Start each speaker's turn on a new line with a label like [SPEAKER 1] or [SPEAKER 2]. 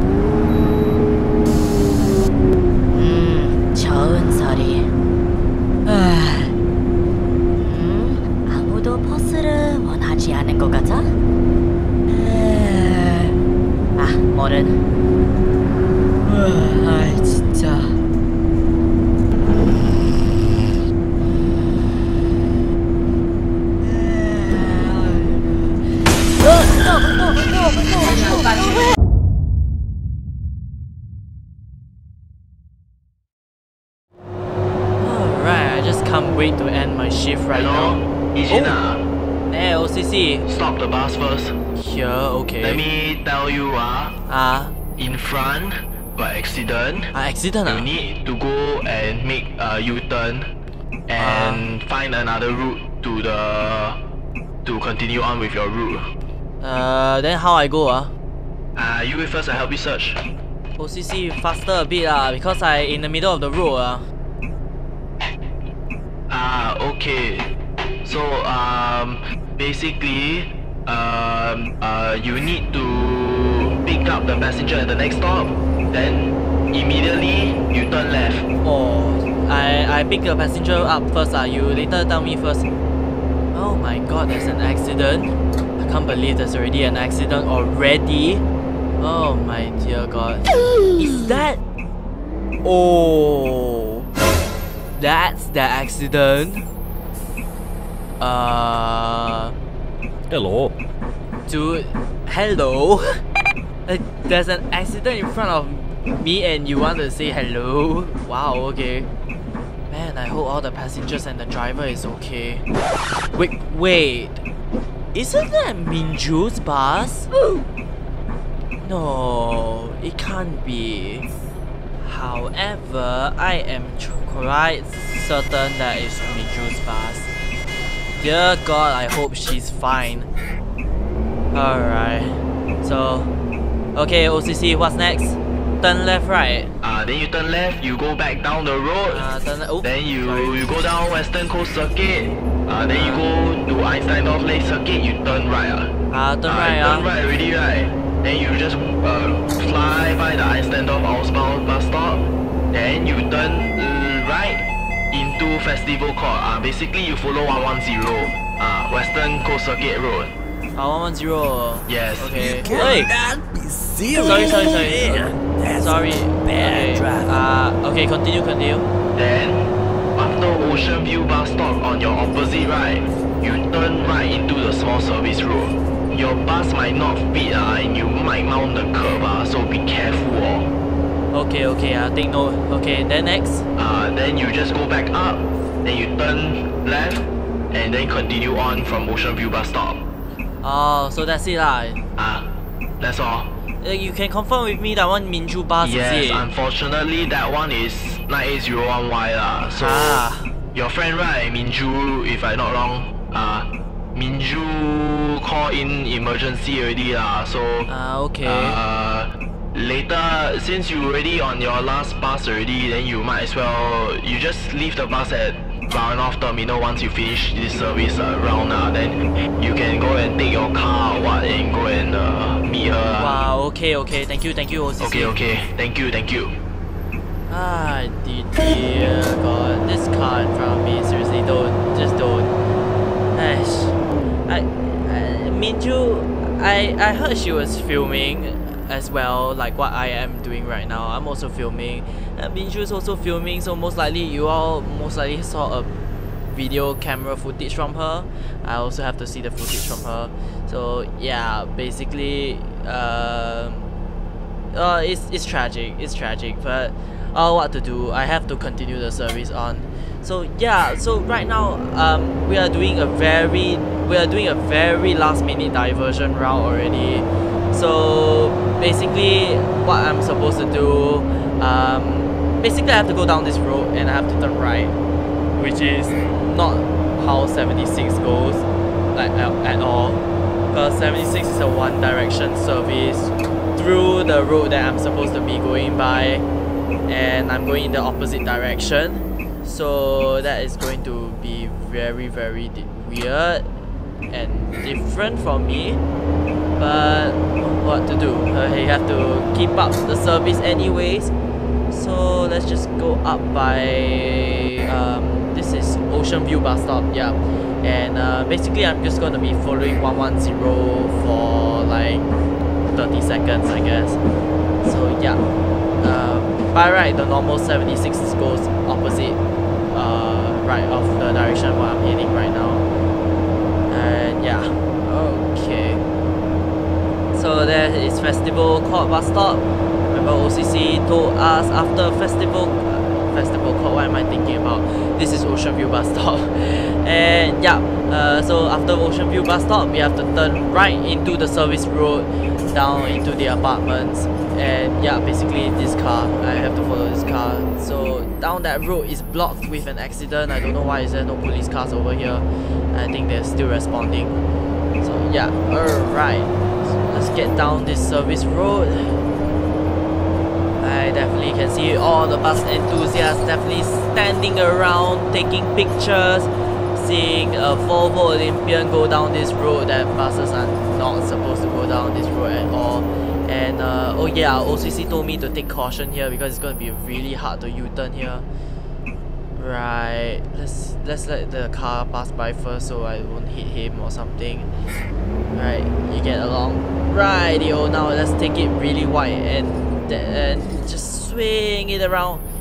[SPEAKER 1] Alright, I just can't
[SPEAKER 2] wait to end my shift right
[SPEAKER 3] Hello? now. Oh.
[SPEAKER 2] Hey, OCC.
[SPEAKER 3] Stop the bus first.
[SPEAKER 2] Yeah, okay.
[SPEAKER 3] Let me tell you, ah.
[SPEAKER 2] Uh, ah.
[SPEAKER 3] Uh, in front, by accident.
[SPEAKER 2] Ah, uh, accident,
[SPEAKER 3] You
[SPEAKER 2] ah?
[SPEAKER 3] need to go and make a U-turn and ah. find another route to the to continue on with your route.
[SPEAKER 2] Uh, then how I go ah?
[SPEAKER 3] Uh, you wait first, I help you search.
[SPEAKER 2] OCC faster a bit lah, because I in the middle of the road ah.
[SPEAKER 3] Ah, okay. So, um, basically, um, uh, you need to pick up the passenger at the next stop. Then, immediately, you turn left.
[SPEAKER 2] Oh, I I pick the passenger up first ah. You later tell me first. Oh my god, there's an accident. Can't believe there's already an accident already. Oh my dear god. Is that? Oh, that's the accident. Uh,
[SPEAKER 4] Hello.
[SPEAKER 2] dude, hello. There's an accident in front of me and you want to say hello? Wow, okay. Man, I hope all the passengers and the driver is okay. Wait, wait. Isn't that Minju's bus? No, it can't be. However, I am quite certain that it's Minju's bus. Dear God, I hope she's fine. Alright. So, okay, OCC, what's next? Turn left, right.
[SPEAKER 3] Uh, then you turn left, you go back down the road.
[SPEAKER 2] Uh, turn.
[SPEAKER 3] Then you
[SPEAKER 2] sorry.
[SPEAKER 3] you go down Western Coast Circuit. Uh, then you go to Einstein North Lake Circuit, you turn right. Uh.
[SPEAKER 2] Ah, turn
[SPEAKER 3] Uh,
[SPEAKER 2] right,
[SPEAKER 3] you turn
[SPEAKER 2] ah.
[SPEAKER 3] right already, right? Then you just uh, fly by the Einsdorf outbound bus stop. Then you turn uh, right into Festival Court. Uh, basically, you follow 110, uh, Western Coast Circuit Road.
[SPEAKER 2] Ah, 110.
[SPEAKER 3] Yes.
[SPEAKER 2] Okay.
[SPEAKER 4] Can
[SPEAKER 2] Hey!
[SPEAKER 4] that be serious?
[SPEAKER 2] Sorry, sorry, sorry.
[SPEAKER 4] Man, that's
[SPEAKER 2] Sorry.
[SPEAKER 4] bad
[SPEAKER 2] okay.
[SPEAKER 4] driving.
[SPEAKER 2] Uh, okay, continue, continue.
[SPEAKER 3] Then, after Ocean View bus stop on your opposite right, you turn right into the small service road. Your bus might not fit uh, and you might mount the curb, uh, so be careful. Oh.
[SPEAKER 2] Okay, okay, I'll take note. Okay, then next.
[SPEAKER 3] Uh, then you just go back up, then you turn left, and then continue on from Ocean View bus stop.
[SPEAKER 2] Oh, so that's it lah.
[SPEAKER 3] Ah, that's all.
[SPEAKER 2] Uh, you can confirm with me that one Minju bus
[SPEAKER 3] yes,
[SPEAKER 2] is it?
[SPEAKER 3] unfortunately that one is 9801Y lah. So
[SPEAKER 2] Ah.
[SPEAKER 3] Your friend right, Minju, if I'm not wrong, uh, Minju call in emergency already lah. So
[SPEAKER 2] Ah, okay.
[SPEAKER 3] uh, later since you already on your last bus already, then you might as well you just leave the bus at Runoff Terminal once you finish this service uh, round uh, then you can go and take your car or what and go and uh, meet her.
[SPEAKER 2] wow, okay, okay. Thank you, thank you, OCC.
[SPEAKER 3] Okay, okay. Thank you, thank you.
[SPEAKER 2] Ah, dear, God, this car in front of me, seriously, don't, just don't. Aish. I, I, Minju, I, I heard she was filming as well, like what I am doing right now. I'm also filming. Uh, Minju is also filming, so most likely you all most likely saw a video camera footage from her. I also have to see the footage from her. So yeah, basically, um, uh, it's, it's tragic, it's tragic, but uh, what to do, I have to continue the service on. So yeah, so right now, um, we are doing a very, we are doing a very last minute diversion route already. So basically, what I'm supposed to do, um, basically I have to go down this road and I have to turn right, which is not how 76 goes, like at, all. Because 76 is a one direction service through the road that I'm supposed to be going by and I'm going in the opposite direction. So that is going to be very very weird and different from me. But what to do? I have to keep up the service anyways. So let's just go up by um, this is Ocean View bus stop yeah. And uh, basically I'm just gonna be following 110 for like 30 seconds I guess. So yeah by right the normal 76 goes opposite uh, right of the direction where I'm heading right now and yeah okay so there is festival court bus stop remember OCC told us after festival uh, festival court what am I thinking about about. This is Ocean View bus stop. and yeah, uh, so after Ocean View bus stop, we have to turn right into the service road down into the apartments. And yeah, basically this car, I have to follow this car. So down that road is blocked with an accident. I don't know why is there no police cars over here. I think they're still responding. So yeah, alright. So let's get down this service road. I definitely can see all the bus enthusiasts definitely standing around taking pictures seeing a Volvo Olympian go down this road that buses are not supposed to go down this road at all and uh, oh yeah OCC told me to take caution here because it's going to be really hard to U-turn here. Right. Let's let's let the car pass by first so I won't hit him or something. Right. You get along. Right yo. Now let's take it really wide and and just swing it around.